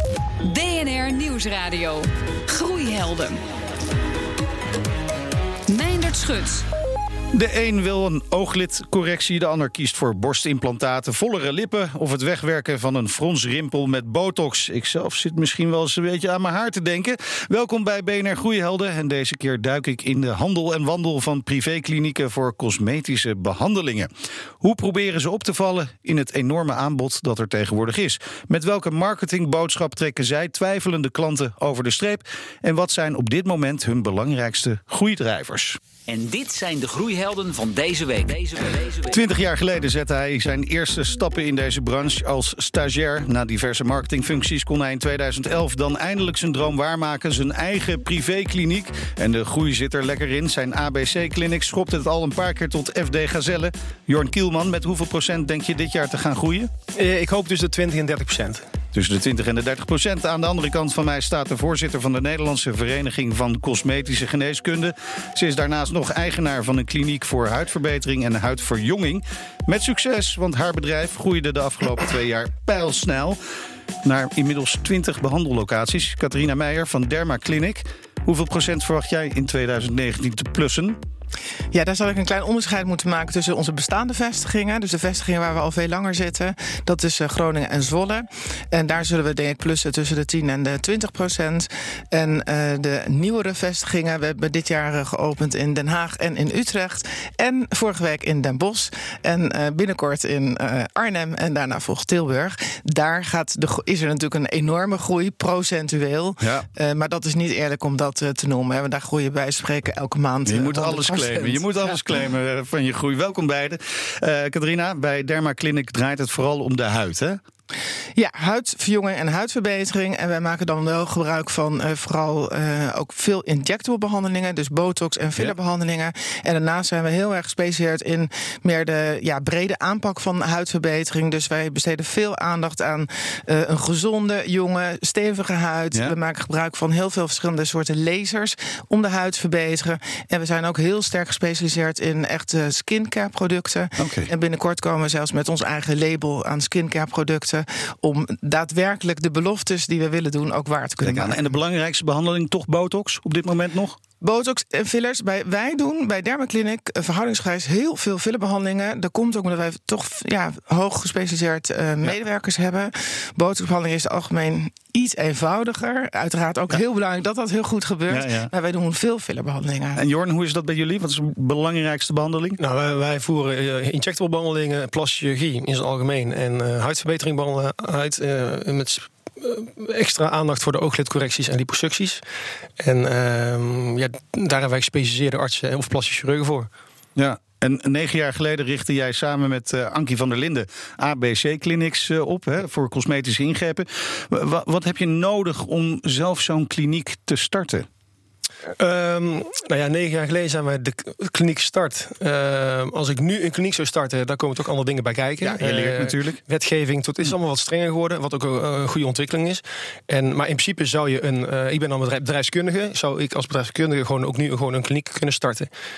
BNR Nieuwsradio. Groeihelden. Meindert Schut. De een wil een ooglidcorrectie, de ander kiest voor borstimplantaten, vollere lippen of het wegwerken van een fronsrimpel met botox. Ikzelf zit misschien wel eens een beetje aan mijn haar te denken. Welkom bij BNR Groeihelden en deze keer duik ik in de handel en wandel van privéklinieken voor cosmetische behandelingen. Hoe proberen ze op te vallen in het enorme aanbod dat er tegenwoordig is? Met welke marketingboodschap trekken zij twijfelende klanten over de streep? En wat zijn op dit moment hun belangrijkste groeidrijvers? En dit zijn de groeihelden van deze week. Deze week. Twintig jaar geleden zette hij zijn eerste stappen in deze branche als stagiair. Na diverse marketingfuncties kon hij in 2011 dan eindelijk zijn droom waarmaken. Zijn eigen privékliniek. En de groei zit er lekker in. Zijn ABC-clinic schopt het al een paar keer tot FD Gazelle. Jorn Kielman, met hoeveel procent denk je dit jaar te gaan groeien? Eh, Ik hoop dus de 20 en 30 procent. Tussen de 20 en de 30 procent. Aan de andere kant van mij staat de voorzitter van de Nederlandse Vereniging van Cosmetische Geneeskunde. Ze is daarnaast nog eigenaar van een kliniek voor huidverbetering en huidverjonging. Met succes, want haar bedrijf groeide de afgelopen twee jaar pijlsnel naar inmiddels 20 behandellocaties. Catharina Meijer van Derma Clinic. Hoeveel procent verwacht jij in 2019 te plussen? Ja, daar zal ik een klein onderscheid moeten maken tussen onze bestaande vestigingen. Dus de vestigingen waar we al veel langer zitten. Dat is eh, Groningen en Zwolle. En daar zullen we denk ik plussen tussen de 10 en de 20 procent. En uh, de nieuwere vestigingen, we hebben dit jaar uh, geopend in Den Haag en in Utrecht. En vorige week in Den Bosch. En uh, binnenkort in Arnhem en daarna volgt Tilburg. Daar gaat de, is er natuurlijk een enorme groei, procentueel. Ja. maar dat is niet eerlijk om dat te noemen. Hè, want daar groeien bij spreken elke maand. Je moet alles claimen. Je moet alles claimen van je groei. Welkom beiden. Uh, Katrina, bij Derma Clinic draait het vooral om de huid, hè? Ja, huidverjonging en huidverbetering. En wij maken dan wel gebruik van uh, vooral uh, ook veel injectable behandelingen. Dus botox en fillerbehandelingen. Ja. En daarnaast zijn we heel erg gespecialiseerd in meer de ja, brede aanpak van huidverbetering. Dus wij besteden veel aandacht aan uh, een gezonde, jonge, stevige huid. Ja. We maken gebruik van heel veel verschillende soorten lasers om de huid te verbeteren. En we zijn ook heel sterk gespecialiseerd in echte skincare producten. Okay. En binnenkort komen we zelfs met ons eigen label aan skincare producten om daadwerkelijk de beloftes die we willen doen ook waar te kunnen maken. En de belangrijkste behandeling toch botox op dit moment nog? Botox en fillers. Bij, wij doen bij Dermaclinic verhoudingsgewijs heel veel fillerbehandelingen. Dat komt ook omdat wij toch ja, hoog gespecialiseerd uh, medewerkers ja. hebben. Botoxbehandeling is in het algemeen iets eenvoudiger. Uiteraard ook ja. heel belangrijk dat dat heel goed gebeurt. Ja, maar wij doen veel fillerbehandelingen. En Jorn, hoe is dat bij jullie? Wat is de belangrijkste behandeling? Nou, wij, wij voeren uh, injectable behandelingen, plastische chirurgie in het algemeen. En uh, huidverbetering behandelen uit met extra aandacht voor de ooglidcorrecties en liposucties. En uh, ja, daar hebben wij gespecialiseerde artsen of plastische chirurgen voor. Ja, en negen jaar geleden richtte jij samen met uh, Ankie van der Linden ABC-clinics uh, op hè, voor cosmetische ingrepen. Wat heb je nodig om zelf zo'n kliniek te starten? Um, nou ja, negen jaar geleden zijn wij de kliniek gestart. Uh, als ik nu een kliniek zou starten, daar komen toch andere dingen bij kijken. Ja, je leert uh, natuurlijk. Wetgeving, het is allemaal wat strenger geworden, wat ook een, een goede ontwikkeling is. En, maar in principe zou je een, uh, ik ben dan bedrijfskundige, zou ik als bedrijfskundige gewoon ook nu gewoon een kliniek kunnen starten.